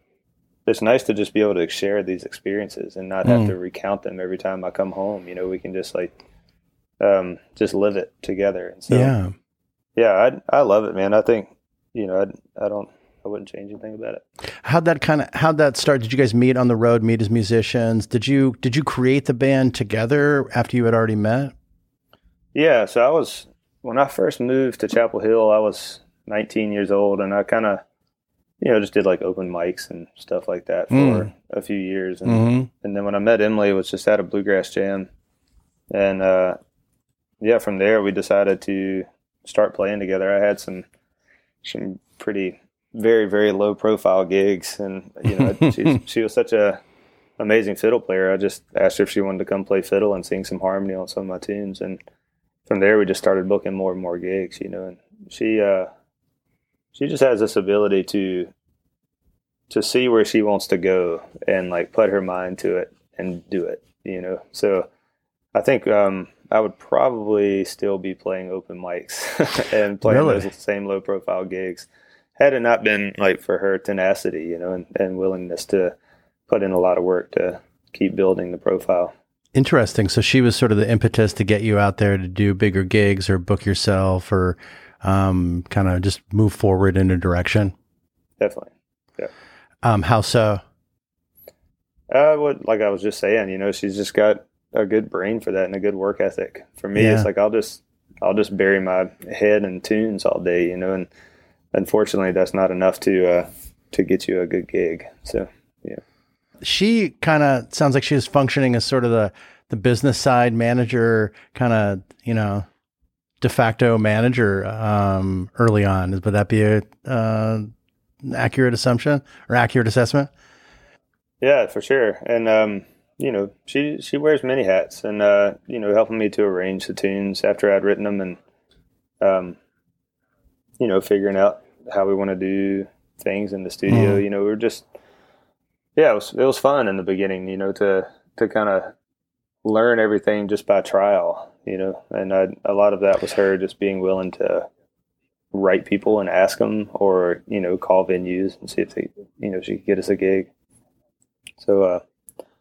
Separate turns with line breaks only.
it's nice to just be able to share these experiences and not have mm. to recount them every time I come home. You know, we can just like um, just live it together. And so,
yeah,
yeah, I I love it, man. I think you know I I don't I wouldn't change anything about it.
How'd that kind of how'd that start? Did you guys meet on the road, meet as musicians? Did you did you create the band together after you had already met?
Yeah, so I was when I first moved to Chapel Hill, I was 19 years old, and I kind of you know just did like open mics and stuff like that for mm. a few years, and mm-hmm. and then when I met Emily, it was just at a bluegrass jam, and uh, yeah, from there we decided to start playing together. I had some some pretty very very low profile gigs, and you know she she was such a amazing fiddle player. I just asked her if she wanted to come play fiddle and sing some harmony on some of my tunes, and from there we just started booking more and more gigs. You know, and she uh, she just has this ability to to see where she wants to go and like put her mind to it and do it. You know, so I think um, I would probably still be playing open mics and playing really? those same low profile gigs had it not been like for her tenacity, you know, and, and willingness to put in a lot of work to keep building the profile.
Interesting. So she was sort of the impetus to get you out there to do bigger gigs or book yourself or um, kind of just move forward in a direction.
Definitely. Yeah.
Um, how so?
Uh, what, like I was just saying, you know, she's just got a good brain for that and a good work ethic. For me, yeah. it's like I'll just I'll just bury my head in tunes all day, you know, and unfortunately, that's not enough to uh, to get you a good gig. So, yeah.
She kind of sounds like she was functioning as sort of the the business side manager, kind of you know, de facto manager um, early on. Would that be a uh, accurate assumption or accurate assessment?
Yeah, for sure. And um, you know, she she wears many hats, and uh, you know, helping me to arrange the tunes after I'd written them, and um, you know, figuring out how we want to do things in the studio. Mm. You know, we are just, yeah, it was, it was fun in the beginning, you know, to, to kind of learn everything just by trial, you know, and I, a lot of that was her just being willing to write people and ask them or, you know, call venues and see if they, you know, she could get us a gig. So, uh,